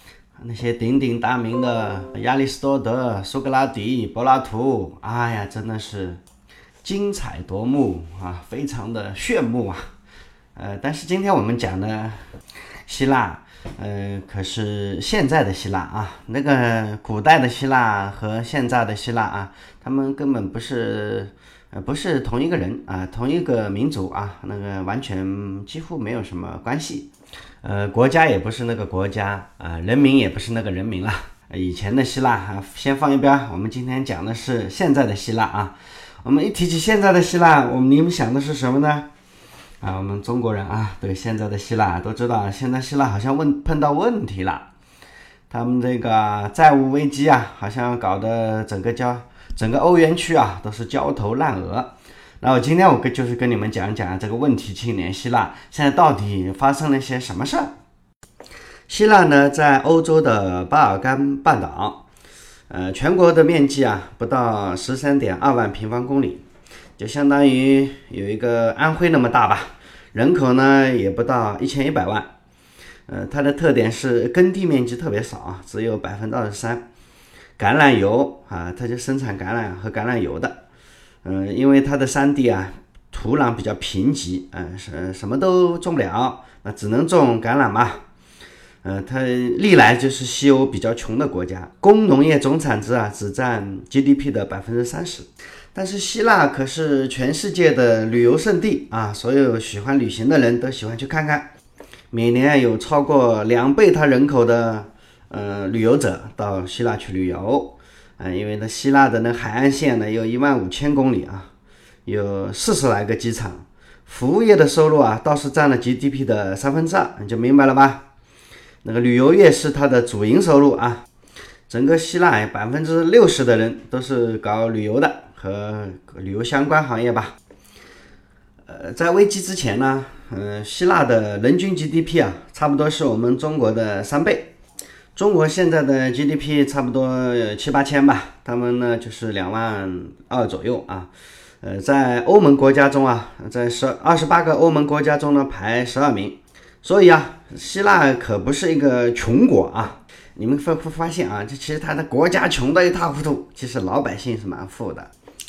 那些鼎鼎大名的亚里士多德、苏格拉底、柏拉图，哎呀，真的是精彩夺目啊，非常的炫目啊！呃，但是今天我们讲的希腊，呃，可是现在的希腊啊，那个古代的希腊和现在的希腊啊，他们根本不是，呃，不是同一个人啊，同一个民族啊，那个完全几乎没有什么关系，呃，国家也不是那个国家啊，人民也不是那个人民了。以前的希腊啊，先放一边，我们今天讲的是现在的希腊啊。我们一提起现在的希腊，我们你们想的是什么呢？啊，我们中国人啊，对现在的希腊都知道，现在希腊好像问碰到问题了，他们这个债务危机啊，好像搞得整个交整个欧元区啊都是焦头烂额。那我今天我跟就是跟你们讲讲这个问题青年希腊现在到底发生了些什么事儿。希腊呢，在欧洲的巴尔干半岛，呃，全国的面积啊不到十三点二万平方公里。就相当于有一个安徽那么大吧，人口呢也不到一千一百万。呃，它的特点是耕地面积特别少啊，只有百分之二十三。橄榄油啊，它就生产橄榄和橄榄油的。嗯，因为它的山地啊，土壤比较贫瘠，嗯，什什么都种不了，那只能种橄榄嘛。嗯，它历来就是西欧比较穷的国家，工农业总产值啊只占 GDP 的百分之三十。但是希腊可是全世界的旅游胜地啊，所有喜欢旅行的人都喜欢去看看。每年有超过两倍它人口的呃旅游者到希腊去旅游，啊，因为那希腊的那海岸线呢有一万五千公里啊，有四十来个机场，服务业的收入啊倒是占了 GDP 的三分之二，你就明白了吧？那个旅游业是它的主营收入啊，整个希腊百分之六十的人都是搞旅游的。和旅游相关行业吧，呃，在危机之前呢，嗯，希腊的人均 GDP 啊，差不多是我们中国的三倍。中国现在的 GDP 差不多七八千吧，他们呢就是两万二左右啊。呃，在欧盟国家中啊，在十二十八个欧盟国家中呢排十二名。所以啊，希腊可不是一个穷国啊。你们发不发现啊？这其实它的国家穷的一塌糊涂，其实老百姓是蛮富的。